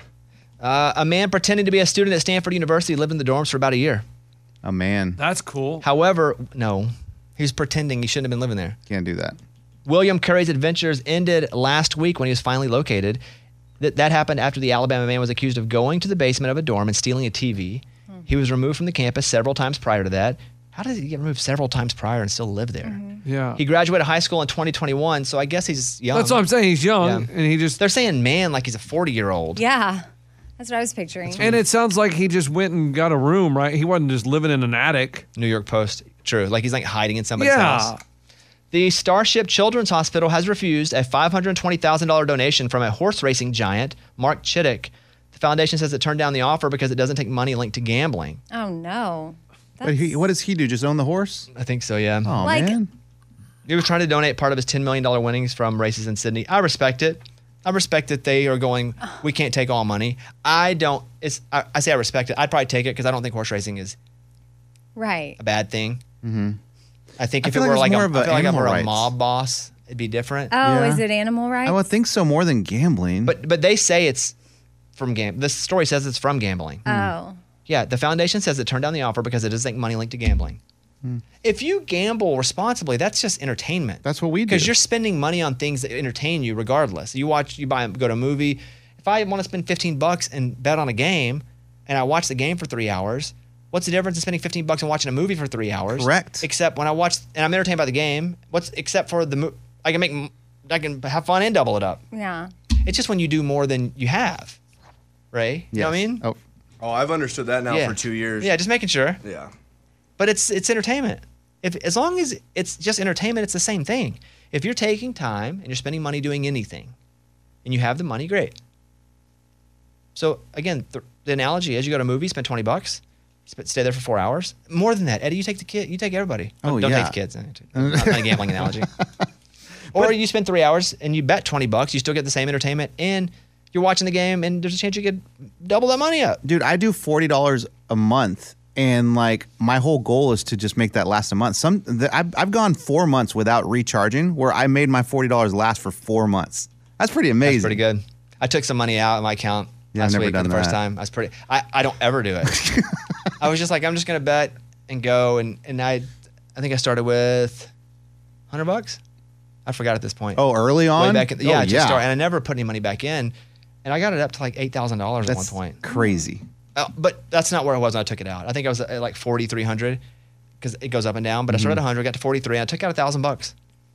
uh, a man pretending to be a student at Stanford University lived in the dorms for about a year. a Oh, man That's cool. However, no, he was pretending he shouldn't have been living there. can't do that. William Curry's adventures ended last week when he was finally located. That that happened after the Alabama man was accused of going to the basement of a dorm and stealing a TV. Hmm. He was removed from the campus several times prior to that. How did he get removed several times prior and still live there? Yeah. He graduated high school in 2021, so I guess he's young. That's what I'm saying. He's young, Yeah. and he just. They're saying man like he's a 40 year old. Yeah. That's what I was picturing. and it sounds like he just went and got a room, right? He wasn't just living in an attic. New York Post. True. Like he's like hiding in somebody's Yeah. house. The Starship Children's Hospital has refused a $520,000 donation from a horse racing giant, Mark Chittick. The foundation says it turned down the offer because it doesn't take money linked to gambling. oh no. But he, what does he do? Just own the horse? I think so, yeah. Oh Like- man, He was trying to donate part of his $10 million winnings from races in Sydney. I respect it. I respect that they are going, we can't take all money. I don't, it's, I, I say I respect it. I'd probably take it because I don't think horse racing is Right. a bad thing. I think Mm-hmm. I if it feel like were it's like, a, more of a I feel like if it animal were a rights. mob boss, it'd be different. Oh, Yeah. is it animal rights? I would think so more than gambling. But but they say it's from gam. This story says it's from gambling. oh. yeah, the foundation says it turned down the offer because it doesn't think money linked to gambling. Hmm. If you gamble responsibly, that's just entertainment. That's what we do. Because you're spending money on things that entertain you, regardless. You watch, you buy, go to a movie. If I want to spend 15 bucks and bet on a game, and I watch the game for three hours, what's the difference in spending 15 bucks and watching a movie for three hours? Correct. Except when I watch, and I'm entertained by the game. What's except for the, mo- I can make, m- I can have fun and double it up. Yeah. It's just when you do more than you have, right? You know what I Yes. mean? Oh, Oh, I've understood that now for two years. Yeah, just making sure. Yeah. But it's it's entertainment. If as long as it's just entertainment, it's the same thing. If you're taking time and you're spending money doing anything, and you have the money, great. So again, th- the analogy is: you go to a movie, spend twenty bucks, sp- stay there for four hours. More than that, Eddie, you take the kid, you take everybody. Oh, don't yeah. take the kids. Not not a gambling analogy. Or you spend three hours and you bet twenty bucks, you still get the same entertainment, and you're watching the game, and there's a chance you could double that money up. dude, I do forty dollars a month, and like my whole goal is to just make that last a month. Some the, I've, I've gone four months without recharging, where I made my forty dollars last for four months. That's pretty amazing. That's pretty good. I took some money out of my account Yeah, I've last never week for done the first that. time. I was pretty. I, I don't ever do it. I was just like, I'm just gonna bet and go, and and I, I think I started with, hundred bucks. I forgot at this point. Oh, early on, way back. At the, Oh, yeah, just started, and I never put any money back in, and I got it up to like eight thousand dollars at one That's point. crazy. Uh, but that's not where I was when I took it out. I think I was at like 4,300 because it goes up and down. But I started Mm-hmm. at 100, got to 43, and I took out a thousand bucks.